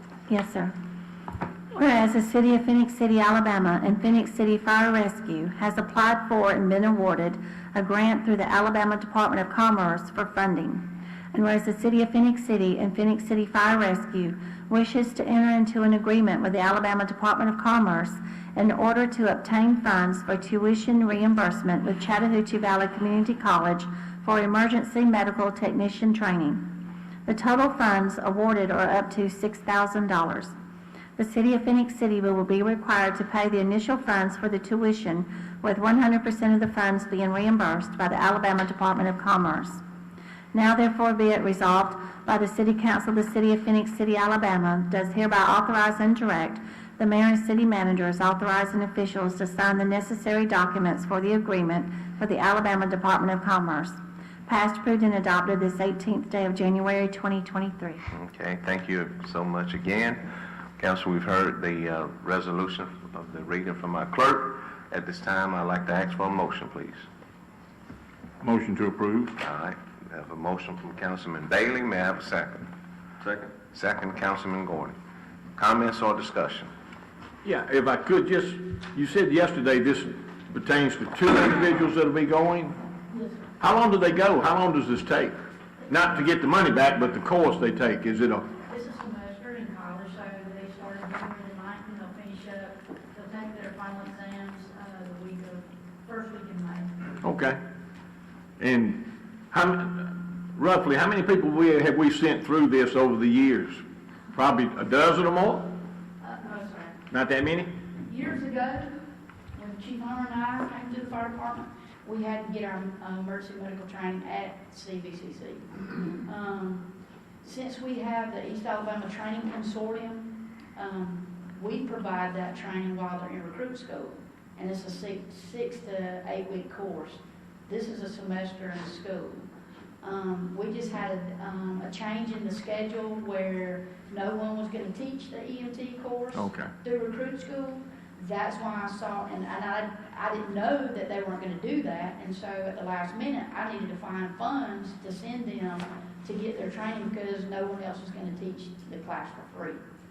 Yes, sir. Whereas the City of Phoenix City, Alabama and Phoenix City Fire Rescue has applied for and been awarded a grant through the Alabama Department of Commerce for funding. And whereas the City of Phoenix City and Phoenix City Fire Rescue wishes to enter into an agreement with the Alabama Department of Commerce in order to obtain funds for tuition reimbursement with Chattahoochee Valley Community College for emergency medical technician training. The total funds awarded are up to $6,000. The City of Phoenix City will be required to pay the initial funds for the tuition, with 100% of the funds being reimbursed by the Alabama Department of Commerce. Now therefore be it resolved by the City Council of the City of Phoenix City, Alabama, does hereby authorize and direct the mayor and city managers authorizing officials to sign the necessary documents for the agreement for the Alabama Department of Commerce. Passed, approved, and adopted this 18th day of January 2023. Okay, thank you so much again. Council, we've heard the uh, resolution of the reading from our clerk. At this time, I'd like to ask for a motion, please. Motion to approve. All right, we have a motion from Councilman Bailey, may I have a second? Second. Second, Councilman Gordon. Comments or discussion? Yeah, if I could, just, you said yesterday this pertains to two individuals that'll be going? How long do they go? How long does this take? Not to get the money back, but the course they take, is it a, This is semester in college, so they start in February the ninth, and they'll finish up, they'll take their final exams, uh, the week of, first week in May. okay. And how, m- roughly, how many people we, have we sent through this over the years? Probably a dozen or more? Uh, no, sir. Not that many? Years ago, when Chief Hunter and I came to the fire department, we had to get our uh, emergency medical training at CVCC. Um, Since we have the East Alabama Training Consortium, um, we provide that training while they're in recruit school. And it's a six, six to eight week course. This is a semester in school. Um, We just had um, a change in the schedule where no one was going to teach the EMT course Okay. through recruit school. That's why I saw, and, and I, I didn't know that they weren't gonna do that, and so at the last minute, I needed to find funds to send them to get their training, because no one else was gonna teach the class for free.